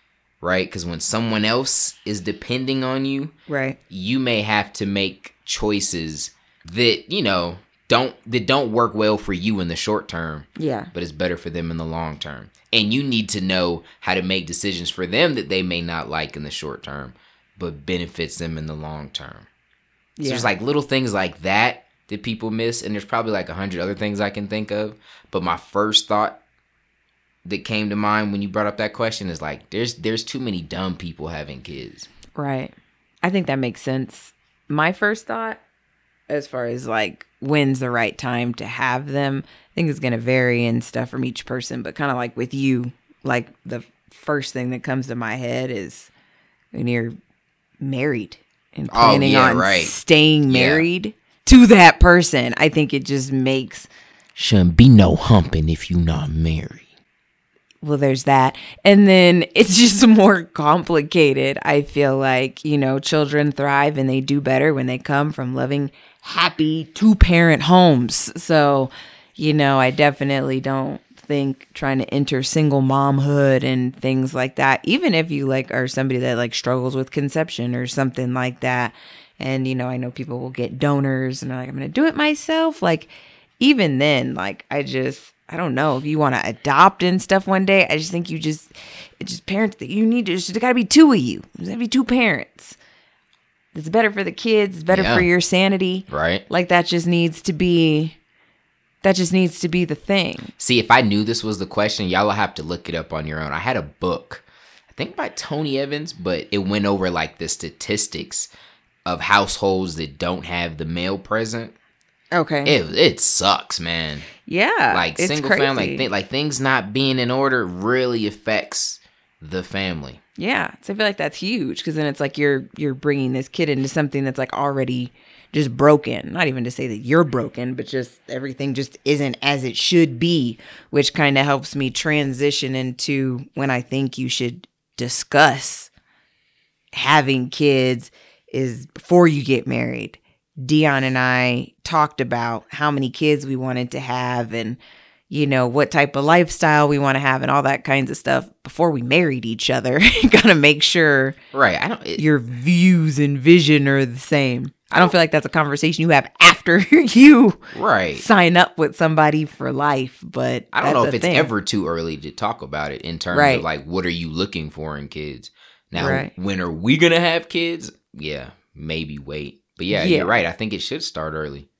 right? Because when someone else is depending on you, Right. you may have to make choices that you know don't that don't work well for you in the short term Yeah. but it's better for them in the long term. And you need to know how to make decisions for them that they may not like in the short term, but benefits them in the long term. So Yeah. there's like little things like that that people miss, and there's probably like a hundred other things I can think of. But my first thought that came to mind when you brought up that question is like, there's there's too many dumb people having kids. Right. I think that makes sense. My first thought, as far as like when's the right time to have them, I think it's going to vary and stuff from each person, but kind of like with you, like the first thing that comes to my head is when you're married and Oh, planning yeah, on right. staying Yeah. married to that person. I think it just makes Shouldn't be no humping if you not married. well, there's that. And then it's just more complicated. I feel like, you know, children thrive and they do better when they come from loving, happy two parent homes. So, you know, I definitely don't think trying to enter single momhood and things like that, even if you like are somebody that like struggles with conception or something like that. And, you know, I know people will get donors and are like, I'm going to do it myself. Like, even then, like I just I don't know if you want to adopt and stuff one day. I just think you just it's just parents that you need to. There's got to be two of you. There's got to be two parents. It's better for the kids. It's better Yeah. for your sanity. Right? Like that just needs to be. That just needs to be the thing. See, if I knew this was the question, y'all will have to look it up on your own. I had a book, I think by Tony Evans, but it went over like the statistics of households that don't have the male present. Okay. It it sucks, man. yeah. Like Uh, it's single crazy. family, like, thi- like things not being in order really affects the family. Yeah, so I feel like that's huge because then it's like you're you're bringing this kid into something that's like already just broken. Not even to say that you're broken, but just everything just isn't as it should be, which kind of helps me transition into when I think you should discuss having kids is before you get married. Dion and I talked about how many kids we wanted to have and you know what type of lifestyle we want to have and all that kinds of stuff before we married each other. you got to make sure Right. I don't it, your views and vision are the same. I don't feel like that's a conversation you have after you right. sign up with somebody for life, but I don't that's know a if it's thing. ever too early to talk about it in terms Right. of like what are you looking for in kids. Now, Right. when are we gonna have kids? Yeah, maybe wait. But yeah, Yeah. you're right. I think it should start early.